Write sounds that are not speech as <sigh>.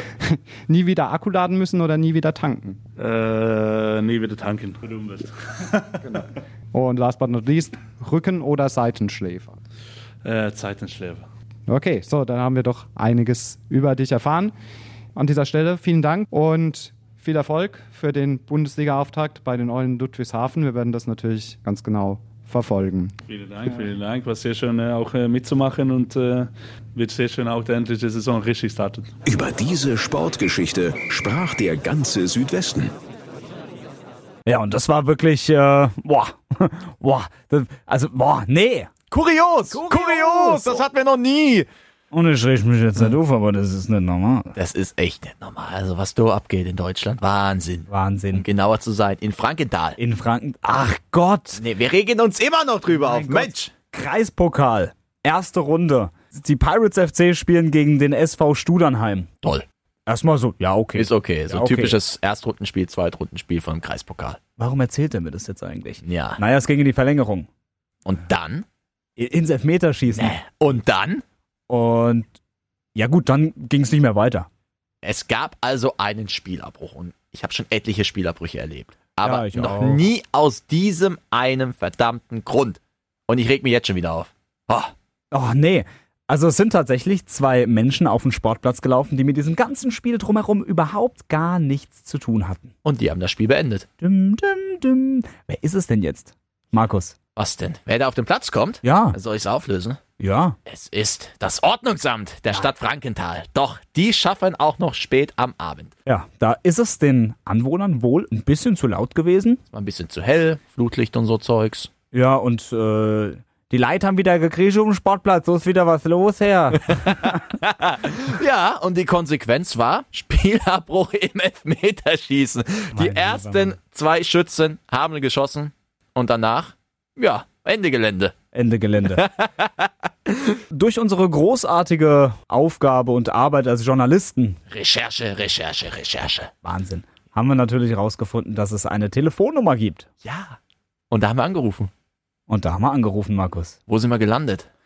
Nie wieder Akku laden müssen oder nie wieder tanken? Äh, nie wieder tanken. Für die Umwelt. Und last but not least, Rücken- oder Seitenschläfer. Äh, Zeitenschläfer. Okay, so, dann haben wir doch einiges über dich erfahren. An dieser Stelle vielen Dank und viel Erfolg für den Bundesliga-Auftakt bei den Eulen Ludwigshafen. Wir werden das natürlich ganz genau verfolgen. Vielen Dank, vielen Dank. War sehr schön, äh, auch äh, mitzumachen und äh, wird sehr schön, auch der endliche Saison richtig startet. Über diese Sportgeschichte sprach der ganze Südwesten. Ja, und das war wirklich, äh, boah, <laughs> boah, das, also, boah, nee. Kurios, kurios, das hatten wir noch nie. Und ich rieche mich jetzt nicht auf, aber das ist nicht normal. Das ist echt nicht normal. Also was da abgeht in Deutschland, Wahnsinn. Um Wahnsinn. genauer zu sein, in Frankenthal. In Franken, ach Gott, Nee, wir regen uns immer noch drüber auf. Mein Gott. Mensch. Kreispokal, erste Runde. Die Pirates FC spielen gegen den SV Studernheim. Toll. Erstmal so, ja, okay. Ist okay. So Ja, okay. typisches Erstrundenspiel, Zweitrundenspiel vom Kreispokal. Warum erzählt er mir das jetzt eigentlich? Ja. Naja, es ging in die Verlängerung. Und dann? Äh. Ins Elfmeterschießen. Und dann? Und ja gut, dann ging es nicht mehr weiter. Es gab also einen Spielabbruch und ich habe schon etliche Spielabbrüche erlebt. Aber ich noch auch. nie aus diesem einen verdammten Grund. Und ich reg mich jetzt schon wieder auf. Oh, Oh nee. Also es sind tatsächlich zwei Menschen auf den Sportplatz gelaufen, die mit diesem ganzen Spiel drumherum überhaupt gar nichts zu tun hatten. und die haben das Spiel beendet. Düm, düm, düm. Wer ist es denn jetzt? Markus. Was denn? Wer da auf den Platz kommt, Ja, soll ich es auflösen? ja. Es ist das Ordnungsamt der Stadt Frankenthal. Doch die schaffen auch noch spät am Abend. Ja, da ist es den Anwohnern wohl ein bisschen zu laut gewesen. Es war ein bisschen zu hell, Flutlicht und so Zeugs. Ja, und äh, die Leute haben wieder gekriegt um den Sportplatz. So ist wieder was los her. Ja, und die Konsequenz war <laughs> Spielabbruch im Elfmeterschießen. Die lieber ersten Mann. zwei Schützen haben geschossen und danach, ja, Ende Gelände. Ende Gelände. Durch unsere großartige Aufgabe und Arbeit als Journalisten, Recherche, Recherche, Recherche. Wahnsinn, haben wir natürlich herausgefunden, dass es eine Telefonnummer gibt. Ja. Und da haben wir angerufen. Und da haben wir angerufen, Markus. Wo sind wir gelandet?